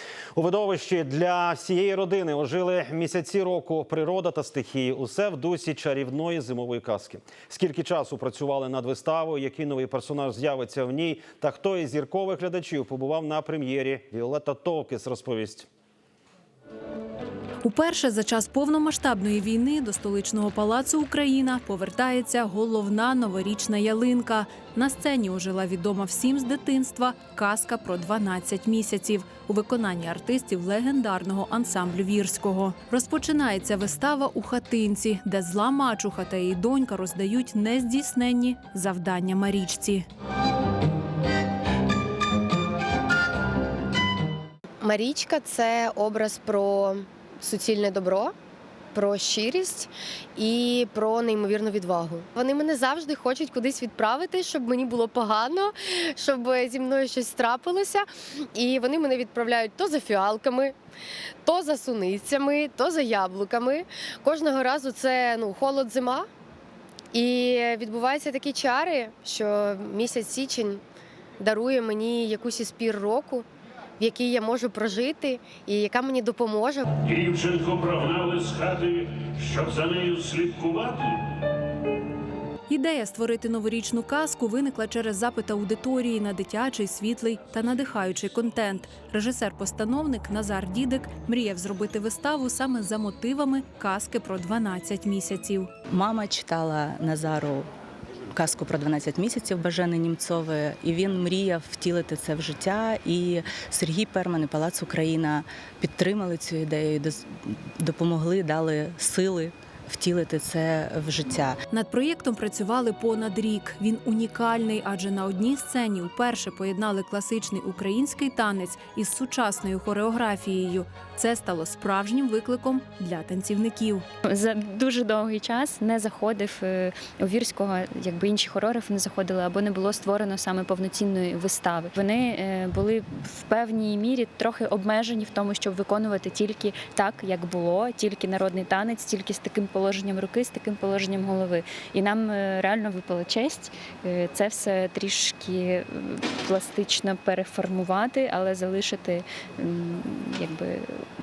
У видовищі для всієї родини ожили місяці року природа та стихії. Усе в дусі чарівної зимової казки. Скільки часу працювали над виставою, який новий персонаж з'явиться в ній, та хто із зіркових глядачів побував на прем'єрі. Віолетта Товкіс розповість. Уперше за час повномасштабної війни до столичного палацу Україна повертається головна новорічна ялинка. На сцені ожила відома всім з дитинства казка про 12 місяців у виконанні артистів легендарного ансамблю вірського. Розпочинається вистава у хатинці, де зла мачуха та її донька роздають нездійсненні завдання Марічці. Марічка це образ про суцільне добро, про щирість і про неймовірну відвагу. Вони мене завжди хочуть кудись відправити, щоб мені було погано, щоб зі мною щось трапилося. І вони мене відправляють то за фіалками, то за суницями, то за яблуками. Кожного разу це ну, холод зима. І відбуваються такі чари, що місяць січень дарує мені якусь із пір року, в якій я можу прожити, і яка мені допоможе. Дівчинку прогнали з хати, щоб за нею слідкувати. Ідея створити новорічну казку виникла через запит аудиторії на дитячий, світлий та надихаючий контент. Режисер-постановник Назар Дідик мріяв зробити виставу саме за мотивами казки про 12 місяців. Мама читала Назару казку про 12 місяців Бажани Німцової, і він мріяв втілити це в життя. І Сергій Перман і Палац Україна підтримали цю ідею, допомогли, дали сили втілити це в життя. Над проєктом працювали понад рік. Він унікальний, адже на одній сцені вперше поєднали класичний український танець із сучасною хореографією. Це стало справжнім викликом для танцівників. За дуже довгий час не заходив е, у вірського, якби інші хореографи не заходили або не було створено саме повноцінної вистави. Вони е, були в певній мірі трохи обмежені в тому, щоб виконувати тільки так, як було, тільки народний танець, тільки з таким положенням руки, з таким положенням голови. І нам е, реально випала честь е, це все трішки е, пластично переформувати, але залишити якби